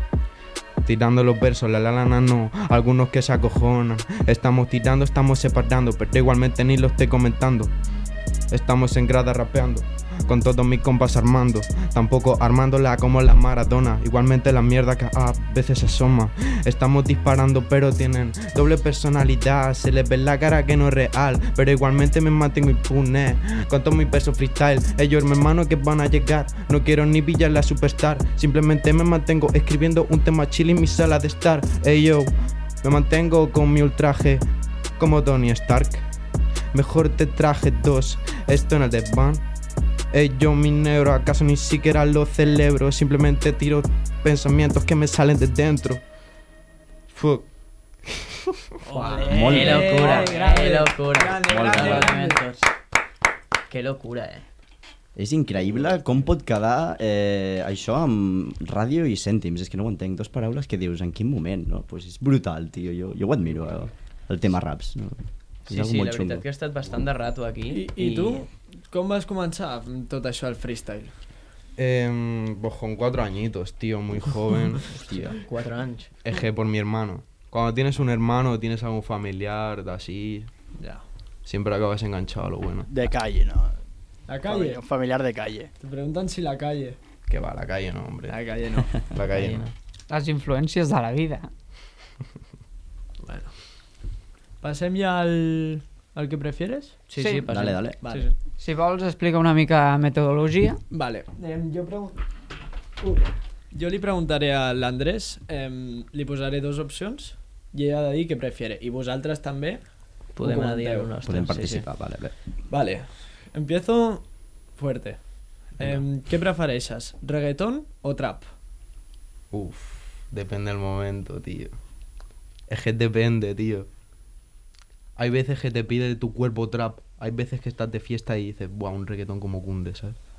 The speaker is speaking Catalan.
Tirando los versos, la la la la, no, algunos que se acojonan. Estamos tirando, estamos separando, pero igualmente ni lo estoy comentando. Estamos en grada rapeando, con todos mis compas armando. Tampoco armándola como la Maradona. Igualmente la mierda que a veces asoma. Estamos disparando, pero tienen doble personalidad. Se les ve la cara que no es real, pero igualmente me mantengo impune. Con todos mis versos freestyle, ellos, mi hermano, que van a llegar. No quiero ni pillar la superstar. Simplemente me mantengo escribiendo un tema chill en mi sala de estar. Ey yo, me mantengo con mi ultraje, como Tony Stark. Mejor te traje dos, esto en el desván. Ey, yo mi negro, acaso ni siquiera lo celebro. Simplemente tiro pensamientos que me salen de dentro. Fuck. Molt Que bé. locura, que Grande, locura. grande, Molt grande, bé. grande. Elementos. Que locura, eh? És increïble com pot quedar eh, això amb ràdio i cèntims. És que no ho entenc. Dos paraules que dius, en quin moment, no? Pues és brutal, tio. Jo, jo ho admiro, eh? el tema raps. No? És Sí, algo sí, la molt veritat xungo. que he estat bastant de rato aquí. I, I tu, com vas començar amb tot això al freestyle? pues con cuatro añitos, tío, muy joven. Hostia. 4 anys. Es que por mi hermano. Cuando tienes un hermano, tienes algún familiar, de así. Ja. Siempre acabas enganchado a lo bueno. De calle, ¿no? La calle. Un familiar de calle. Te preguntan si la calle. Que va, la calle no, hombre. La calle no. La calle no. Les influències de la vida. Passem ja al, el que prefieres? Sí, sí, Sí. passa. Dale, dale. Vale. Si vols, explica una mica metodologia. Vale. Em, jo, pregun... Uh. jo li preguntaré a l'Andrés, em, li posaré dues opcions i ella ha de dir què prefiere. I vosaltres també. Podem ho anar dient comenteu. el nostre. Podem sí, sí. participar, vale, vale. Vale. Empiezo fuerte. Em, què prefereixes, reggaeton o trap? Uf, depende del momento, tío. Es que depende, tío. Hay veces que te pide tu cuerpo trap, hay veces que estás de fiesta y dices, buah, un reggaetón como cunde, ¿sabes?